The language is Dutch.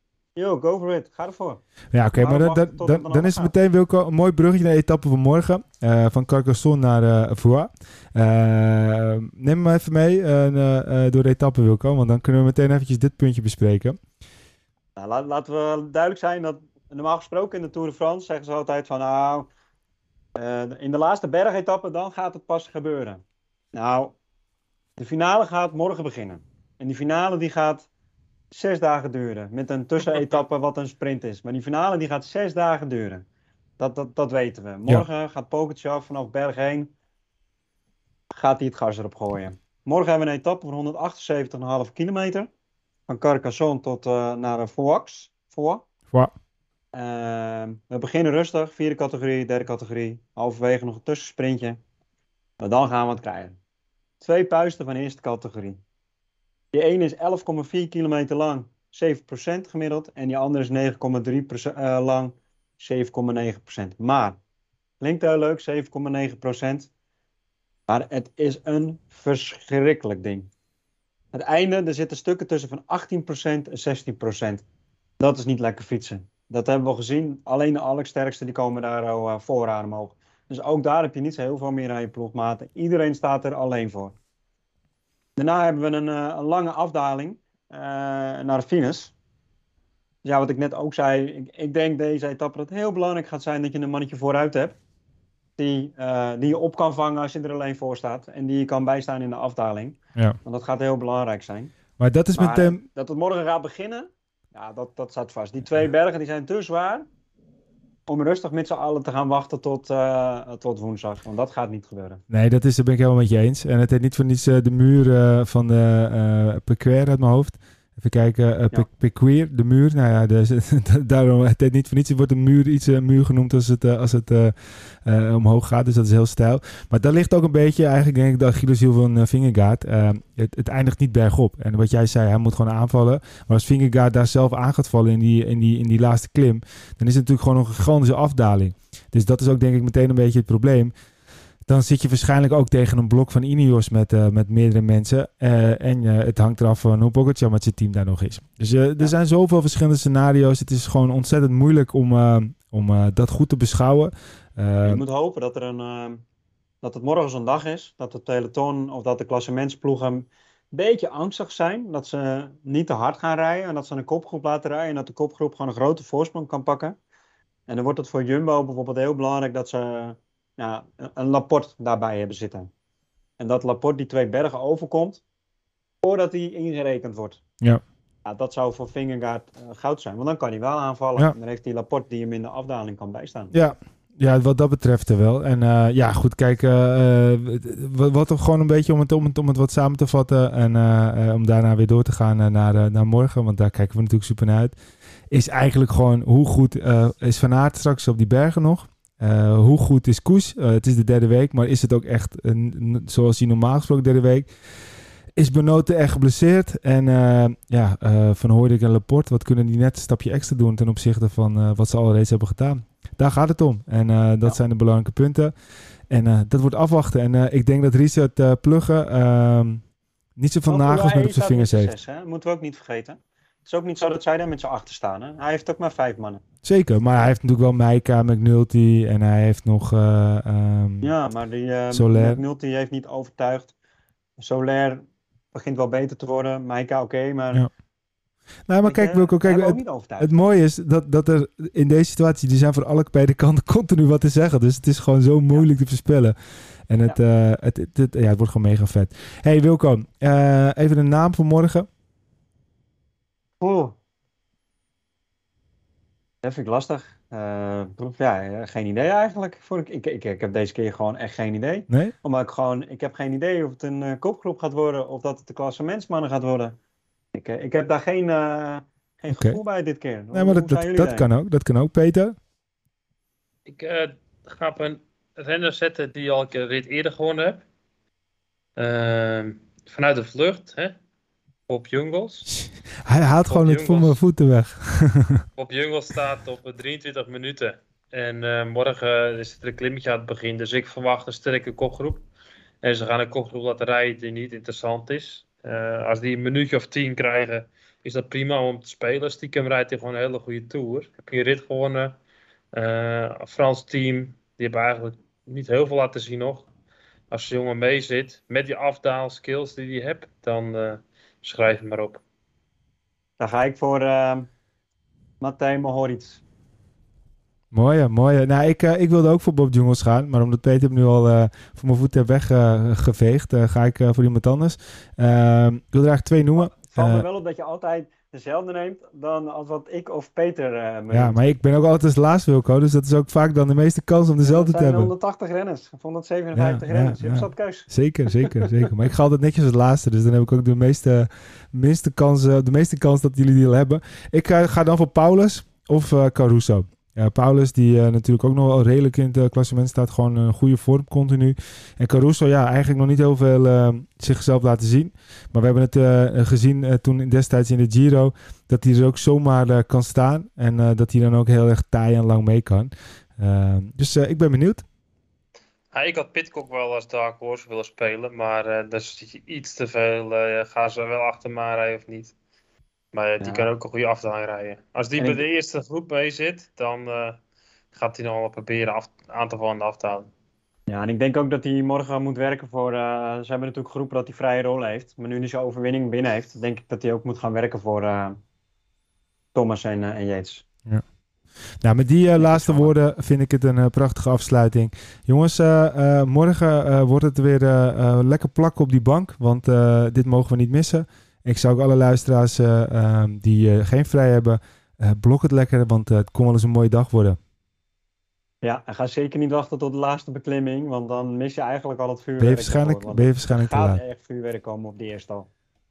yo, go for it. Ga ervoor. Ja, oké, Maar maar dan, dan, is het meteen Wilco, een mooi bruggetje naar de etappe van morgen. eh, van Carcassonne naar eh Foix. Eh, neem me even mee door de etappe, Wilco. Want dan kunnen we meteen eventjes dit puntje bespreken. Nou, laat- laten we duidelijk zijn dat normaal gesproken in de Tour de France zeggen ze altijd van nou, in de laatste bergetappe dan gaat het pas gebeuren. Nou, de finale gaat morgen beginnen. En die finale die gaat zes dagen duren. Met een tussenetappe wat een sprint is. Maar die finale die gaat zes dagen duren. Dat, dat, dat weten we. Morgen gaat Pogacar vanaf berg 1 gaat hij het gas erop gooien. Morgen hebben we een etappe van 178,5 kilometer. Van Carcassonne tot eh, naar uh, Foix. Foix. Foix. Ehm, we beginnen rustig, vierde categorie, derde categorie. Halverwege nog een tussensprintje. Maar dan gaan we het krijgen. Twee puisten van eerste categorie. Die ene is 11,4 kilometer lang, 7% gemiddeld. En die andere is 9,3% eh, lang, 7,9%. Maar, klinkt heel leuk, 7,9%. Maar het is een verschrikkelijk ding. Het einde, er zitten stukken tussen van 18% en 16%. Dat is niet lekker fietsen. Dat hebben we gezien. Alleen de allersterkste die komen daar al uh, vooraan omhoog. Dus ook daar heb je niet zo heel veel meer aan je ploegmaten. Iedereen staat er alleen voor. Daarna hebben we een, een lange afdaling uh, naar de finish. Ja, wat ik net ook zei. Ik, ik, denk deze etappe dat het heel belangrijk gaat zijn dat je een mannetje vooruit hebt. Die, uh, die je op kan vangen als je er alleen voor staat. En die je kan bijstaan in de afdaling. Ja. Want dat gaat heel belangrijk zijn. Maar dat is maar meteen... Dat het morgen gaat beginnen, ja, dat, dat staat vast. Die twee bergen die zijn te zwaar om rustig met z'n allen te gaan wachten tot, uh, tot woensdag. Want dat gaat niet gebeuren. Nee, dat is, daar ben ik helemaal met je eens. En het heeft niet voor niets uh, de muur uh, van de uh, uit mijn hoofd. Even kijken, uh, ja. De muur. Nou ja, de, daarom, het niet voor niets. Het wordt een muur, iets een muur genoemd als het, als het uh, omhoog gaat. Dus dat is heel stijl. Maar dat ligt ook een beetje, eigenlijk denk ik, de Achilleshiel van uh, Vingegaard. Het, het, eindigt niet bergop. En wat jij zei, hij moet gewoon aanvallen. Maar als Vingegaard daar zelf aan gaat vallen in die, in, die, in die laatste klim, dan is het natuurlijk gewoon een gigantische afdaling. Dus dat is ook denk ik meteen een beetje het probleem dan zit je waarschijnlijk ook tegen een blok van Ineos met, uh, met meerdere mensen. Uh, en uh, het hangt eraf van hoe Pogacar met zijn team daar nog is. Dus er ja. zijn zoveel verschillende scenario's. Het is gewoon ontzettend moeilijk om, om dat goed te beschouwen. je moet hopen dat, er een, dat het morgen zo'n dag is. Dat de peloton of dat de klassementsploegen een beetje angstig zijn. Dat ze niet te hard gaan rijden. En dat ze een kopgroep laten rijden. En dat de kopgroep gewoon een grote voorsprong kan pakken. En dan wordt het voor Jumbo bijvoorbeeld heel belangrijk dat ze ja, een- Laporte daarbij hebben zitten. En dat Laporte die twee bergen overkomt voordat hij ingerekend wordt. Ja. Ja, dat zou voor Vingegaard eh, goud zijn, want dan kan hij wel aanvallen. Ja. En dan heeft hij Laporte die hem in de afdaling kan bijstaan. Ja, ja, wat dat betreft er wel. En eh, ja, goed, kijk, eh, eh, wat, wat toch gewoon een beetje om het, om het, om het wat samen te vatten en eh, eh, om daarna weer door te gaan eh, naar, eh, naar morgen, want daar kijken we natuurlijk super naar uit, is eigenlijk gewoon hoe goed eh, is Van Aert straks op die bergen nog? Eh, hoe goed is Koes? Eh, het is de derde week, maar is het ook echt een, zoals hij normaal gesproken derde week? Is Benoten echt geblesseerd? En eh, ja, Van Hooydonk en Laporte, wat kunnen die net een stapje extra doen ten opzichte van wat ze al reeds hebben gedaan? Daar gaat het om. En dat Ja. zijn de belangrijke punten. En dat wordt afwachten. En ik denk dat Richard Pluggen ehm, niet nagels UAE meer op zijn vingers met heeft. hè? Moeten we ook niet vergeten. Het is ook niet zo dat zij daar met z'n achter staan. Hè? Hij heeft ook maar vijf mannen. Zeker, maar hij heeft natuurlijk wel Meika, McNulty en hij heeft nog... ehm, Ja, maar die uh, Soler. McNulty heeft niet overtuigd. Soler begint wel beter te worden. Maika oké, maar... Ja. Nou, maar kijk, eh, Wilco, kijk, het, het mooie is dat, dat er in deze situatie, die zijn voor alle beide kanten continu wat te zeggen. Dus het is gewoon zo moeilijk te voorspellen. En het, het, het, het- ja, het wordt gewoon mega vet. hey Wilco, even een naam voor morgen. Oeh. Dat vind ik lastig. Eh, ja, eh, geen idee eigenlijk. Voor ik, ik, ik, ik heb deze keer gewoon echt geen idee. Nee? Omdat ik gewoon, ik heb geen idee of het een eh, kopgroep gaat worden of dat het de klassementsmannen gaat worden. Ik, eh, ik heb daar geen, eh, geen Oké. gevoel bij dit keer. Nee, maar dat, dat, dat kan ook. Dat kan ook, Peter. Ik eh, ga op een renner zetten die al een rit eerder gewonnen heb. Ehm, vanuit de vlucht, hè? Bob Jungels. Hij haalt gewoon het voor mijn voeten weg. Bob Jungels staat op eh, 23 minuten. En eh, morgen is er een klimmetje aan het begin. Dus ik verwacht een sterke kopgroep. En ze gaan een kopgroep laten rijden die niet interessant is. Eh, als die een minuutje of tien krijgen, is dat prima om te spelen. Stiekem rijdt hij gewoon een hele goede tour. Heb je rit gewonnen. Eh, Frans team, die hebben eigenlijk niet heel veel laten zien nog. Als de jongen mee zit, met die afdaalskills die hij hebt, dan eh, schrijf hem maar op. Dan ga ik voor uh, Matej Mohoric. Mooie, mooie. Nou, ik, eh, ik wilde ook voor Bob Jungels gaan. Maar omdat Peter hem nu al eh, voor mijn voeten heeft weggeveegd, eh, ga ik eh, voor iemand anders. Ehm, ik wil er eigenlijk twee noemen. Het valt me wel op dat je altijd dezelfde neemt dan als wat ik of Peter eh me ja, maar ik ben ook altijd als laatste Wilco. Dus dat is ook vaak dan de meeste kans om dezelfde te hebben. 180 renners, of 157 Ja, renners. ja, Je hebt ja. zat keus. Zeker, zeker, zeker. Maar ik ga altijd netjes als laatste. Dus dan heb ik ook de meeste, minste kans, de meeste kans dat jullie die al hebben. Ik eh, ga dan voor Paulus of eh, Caruso. Paulus, die eh, natuurlijk ook nog wel redelijk in het eh, klassement staat. Gewoon een goede vorm continu. En Caruso, ja, eigenlijk nog niet heel veel eh, zichzelf laten zien. Maar we hebben het eh, gezien toen destijds in de Giro. Dat hij er ook zomaar kan staan. En dat hij dan ook heel erg taai en lang mee kan. Eh, dus ik ben benieuwd. Ik had Pitcock wel als Dark Horse willen spelen, maar dat is iets te veel. gaan ze wel achter me rijden of niet? Maar die Ja. kan ook een goede afdaling rijden. Als die En bij ik- de eerste groep mee zit, dan eh, gaat hij nog wel proberen af, aan te vallen in de afdaling. Ja, en ik denk ook dat hij morgen moet werken voor. eh, ze hebben natuurlijk geroepen dat hij vrije rol heeft. Maar nu hij zijn overwinning binnen heeft, denk ik dat hij ook moet gaan werken voor eh, Thomas en, en Yates. Nou, met die laatste woorden vind ik het een prachtige afsluiting. Jongens, eh, eh, morgen eh, wordt het weer lekker plakken op die bank, want eh, dit mogen we niet missen. Ik zou ook alle luisteraars eh, ehm, die eh, geen vrij hebben, eh, blok het lekker, want het kon wel eens een mooie dag worden. Ja, en ga zeker niet wachten tot de laatste beklimming, want dan mis je eigenlijk al het vuurwerk. Ben je waarschijnlijk, ervoor, want ben je waarschijnlijk te er gaat laat. echt vuurwerk komen op die eerste al.